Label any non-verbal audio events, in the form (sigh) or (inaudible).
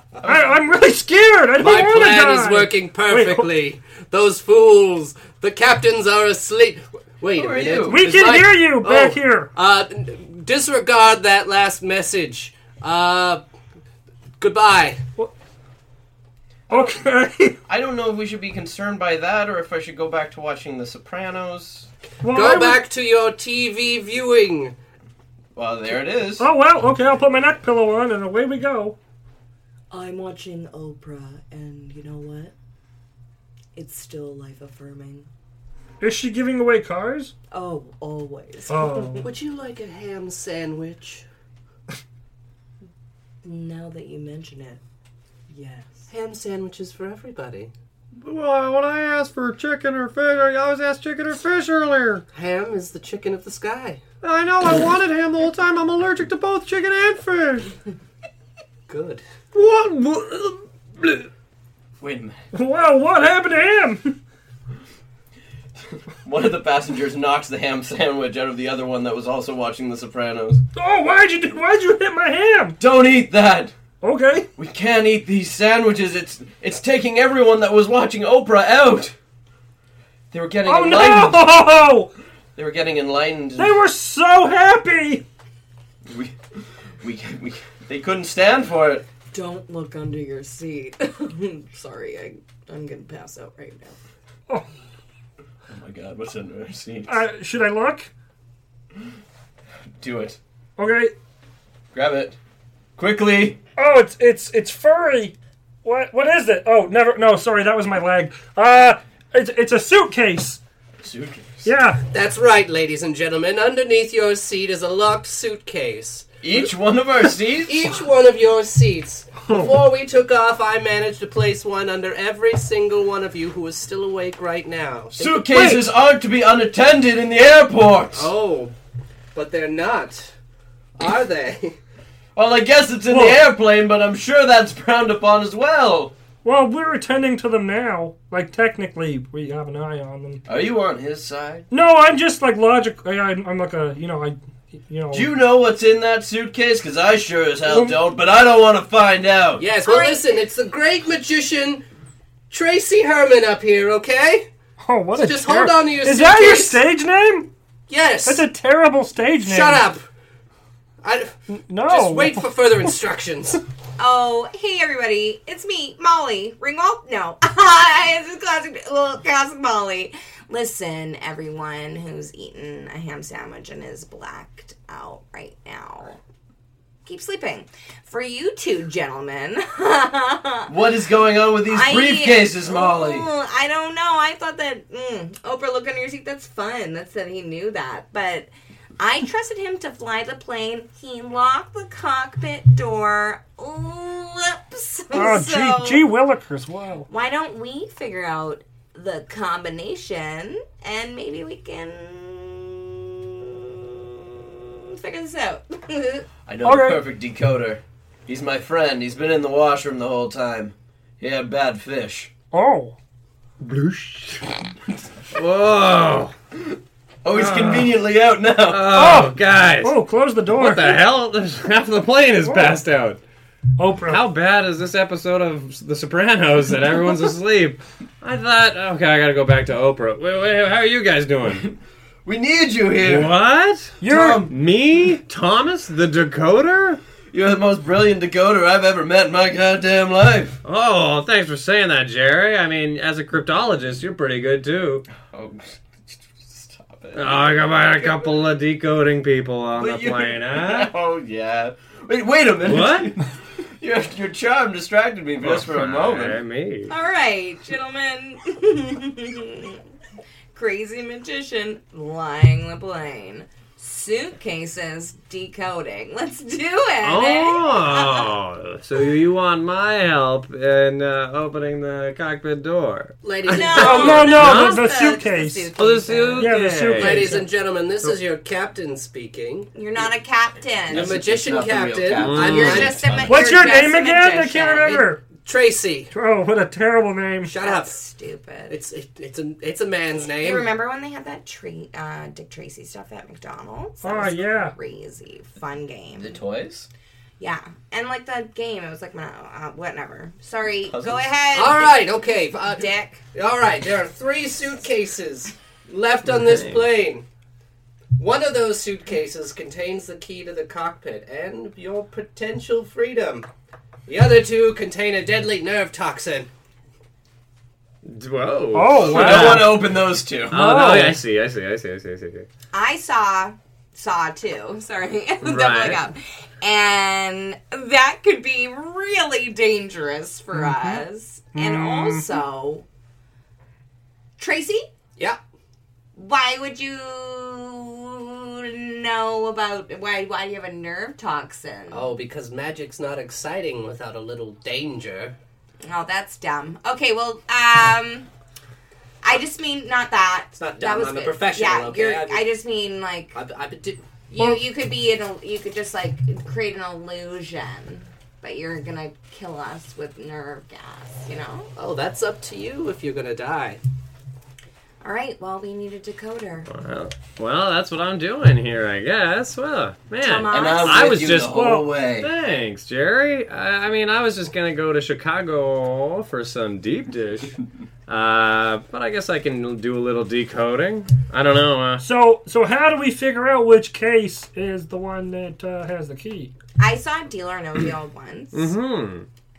I'm really scared! I don't My want to plan die! is working perfectly. Those fools. The captains are asleep. Wait Who a are minute. you? We It's can like- hear you back Oh, here! Uh, n- disregard that last message. Uh, goodbye. Okay. I don't know if we should be concerned by that or if I should go back to watching The Sopranos. Well, I Go was- back to your TV viewing. Well, there it is. Oh well, okay, I'll put my neck pillow on and away we go. I'm watching Oprah and you know what? It's still life affirming. Is she giving away cars? Oh, always. Oh. (laughs) Would you like a ham sandwich? Now that you mention it, yes. Ham sandwiches for everybody. Well, when I asked for chicken or fish, I always asked chicken or fish earlier. Ham is the chicken of the sky. I know I wanted ham the whole time. I'm allergic to both chicken and fish. Good. What? what- Wait a minute. Wow, what happened to him? One of the passengers knocks the ham sandwich out of the other one that was also watching The Sopranos. Oh, why'd you do, why'd you hit my ham? Don't eat that! Okay. We can't eat these sandwiches. It's it's taking everyone that was watching Oprah out. They were getting Oh enlightened. no! They were getting enlightened. They were so happy. we, we, we, they couldn't stand for it. (laughs) Don't look under your seat. (laughs) Sorry, I, I'm gonna pass out right now. Oh my god, what's in our seat? Uh, should I look? Do it. Okay. Grab it. Quickly! Oh, it's it's it's furry. What what is it? Oh, never. No, sorry, that was my leg. Uh, it's it's a suitcase. Suitcase. Yeah. That's right, ladies and gentlemen. Underneath your seat is a locked suitcase. Each one of our seats? Each one of your seats. Before we took off, I managed to place one under every single one of you who is still awake right now. Suitcases aren't to be unattended in the airports! Oh, but they're not. Are they? Well, I guess it's in Whoa. the airplane, but I'm sure that's frowned upon as well. Well, we're attending to them now. Like technically, we have an eye on them. Are Oh, you on his side? No, I'm just like logic. I, I'm, I'm like a you know I you know. Do you know what's in that suitcase? Because I sure as hell don't, but I don't want to find out. Yes, well, listen, it's the great magician Tracy Herman up here, okay? oh, what a Just hold on to your Is that your suitcase. stage name? Yes! That's a terrible stage name. Shut up! I, No. just wait for further instructions. Oh, hey everybody, it's me, Molly Ringwald. No, (laughs) it's just classic, well, classic Molly. Listen, everyone who's eaten a ham sandwich and is blacked out right now, keep sleeping. For you two gentlemen, (laughs) What is going on with these I- briefcases, Molly? Mm, I don't know. I thought that mm, Oprah look under your seat. That's fun. That's that he knew that, but. I trusted him to fly the plane. He locked the cockpit door. (laughs) Lips. Oh, gee, gee Willikers, wow. why don't we figure out the combination and maybe we can figure this out. (laughs) I know Alright. the perfect decoder. He's my friend. He's been in the washroom the whole time. He had bad fish. Oh. Whoa! Oh, he's conveniently out now. Oh, guys! Oh, close the door. What (laughs) the hell? (laughs) Half of the plane is passed out. Oprah. How bad is this episode of The Sopranos that everyone's asleep? I thought, okay, I gotta go back to Oprah. Wait, wait, how are you guys (laughs) doing? we need you here. What? You're Tom, Me? Thomas? The Decoder? you're the most brilliant decoder I've ever met in my goddamn life. Oh, thanks for saying that, Jerry. I mean, as a cryptologist, you're pretty good too. Oh, (laughs) stop it. Oh, I got my- a couple of decoding people on the But you- (laughs) plane, huh? Oh yeah. Wait, wait a minute. What? (laughs) Your, your charm distracted me just for a Alright, moment. Me. All right, gentlemen. (laughs) Crazy magician flying the plane. Suitcases decoding. Let's do it. Oh, so you want my help in uh, opening the cockpit door? (laughs) Ladies and No. gentlemen. Oh, no, no, Huh? the, the suitcase. Oh, the suitcase. Yeah, the suitcase. Ladies and gentlemen, this is your captain speaking. You're not a captain. The Yes, it's magician not the real captain. captain. I'm You're just a ma- What's you're your just name a again? I magician. can't remember. Tracy. Oh, what a terrible name. Shut up. That's stupid. It's it, it's a it's a man's you name. remember when they had that tree, uh, Dick Tracy stuff at McDonald's? That Oh, was yeah. crazy fun game. The toys? Yeah, and like that game, it was like, uh, whatever. Sorry, go Puzzles. ahead. All right, okay. uh, Dick. all right, there are three suitcases left on this plane. One of those suitcases contains the key to the cockpit and your potential freedom. The other two contain a deadly nerve toxin. Whoa. Oh, I don't wow. want to open those two. Oh, no, I see, I see, I see, I see, I see. I saw Saw too. (laughs) Sorry, doubling Right. up, and that could be really dangerous for Mm-hmm. us. And also, Tracy, Yeah. why would you know about why? Why do you have a nerve toxin? Oh, Oh, because magic's not exciting without a little danger. Oh, that's dumb. Okay, well, um, I just mean not that. It's not dumb, I'm a professional, Yeah, okay? you're- I I, just- just, mean like I, I did. you. You could be in. A, you could just like create an illusion, but you're gonna kill us with nerve gas. You know. Oh, that's up to you if you're gonna die. All right. Well, we need a decoder. Well, well, that's what I'm doing here, I guess. Well, man, Tomas. And I'm I with was you just- the whole well, way. Thanks, Jerry. I, I mean, I was just gonna go to Chicago for some deep (laughs) dish, uh, but I guess I can do a little decoding. I don't know. Uh, So, so how do we figure out which case is the one that uh, has the key? I saw Dealer No (clears throat) Deal once. Mm-hmm. hmm,